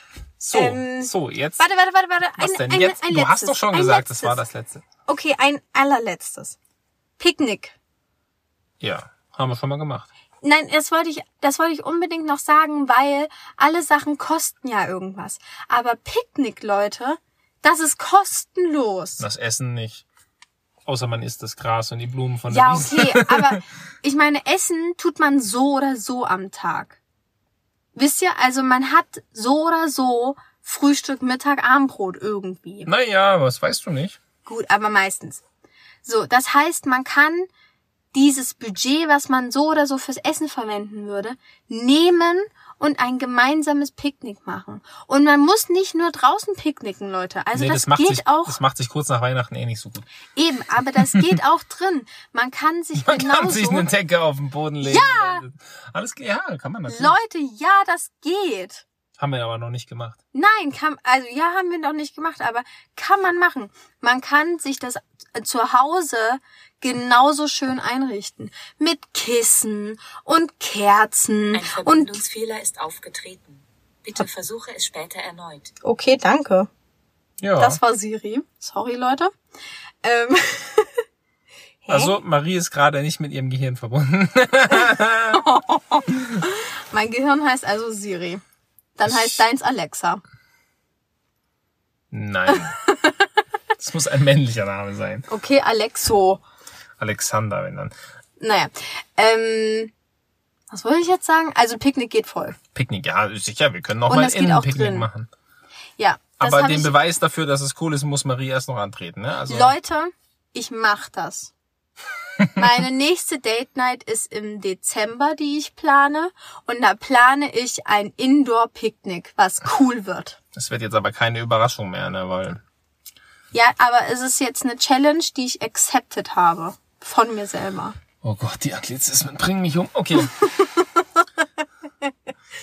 So, Ähm, so, jetzt. Warte, warte, warte, warte. was Ein, denn ein, jetzt? ein du letztes, hast doch schon ein gesagt, letztes. das war das letzte. Okay, ein allerletztes. Picknick. Ja, haben wir schon mal gemacht. Nein, das wollte ich, das wollte ich unbedingt noch sagen, weil alle Sachen kosten ja irgendwas. Aber Picknick, Leute, das ist kostenlos. Das Essen nicht. Außer man isst das Gras und die Blumen von der Ja, Wiese. okay, aber ich meine, Essen tut man so oder so am Tag. Wisst ihr, also man hat so oder so Frühstück, Mittag, Abendbrot irgendwie. Naja, was weißt du nicht? Gut, aber meistens. So, das heißt, man kann dieses Budget, was man so oder so fürs Essen verwenden würde, nehmen und ein gemeinsames Picknick machen. Und man muss nicht nur draußen picknicken, Leute. Also nee, das, das, macht geht sich, auch das macht sich kurz nach Weihnachten eh nicht so gut. eben, aber das geht auch drin. Man kann sich Man genauso kann sich eine Decke auf den Boden legen. Ja! Alles, ja, kann man natürlich. Leute, ja, das geht. Haben wir aber noch nicht gemacht. Nein, kann, also ja, haben wir noch nicht gemacht, aber kann man machen. Man kann sich das zu Hause genauso schön einrichten. Mit Kissen und Kerzen Ein und. Verbindungsfehler ist aufgetreten. Bitte versuche es später erneut. Okay, danke. Ja. Das war Siri. Sorry, Leute. Ähm, also, Marie ist gerade nicht mit ihrem Gehirn verbunden. mein Gehirn heißt also Siri. Dann heißt deins Alexa. Nein. Das muss ein männlicher Name sein. Okay, Alexo. Alexander, wenn dann. Naja. Ähm, was wollte ich jetzt sagen? Also Picknick geht voll. Picknick, ja, sicher, wir können noch Und mal das geht innen Picknick drin. machen. Ja. Aber den Beweis dafür, dass es cool ist, muss Marie erst noch antreten. Ne? Also, Leute, ich mach das. Meine nächste Date Night ist im Dezember, die ich plane. Und da plane ich ein Indoor-Picknick, was cool wird. das wird jetzt aber keine Überraschung mehr, ne? Weil Ja, aber es ist jetzt eine Challenge, die ich accepted habe. Von mir selber. Oh Gott, die Anglizismen bringen mich um. Okay.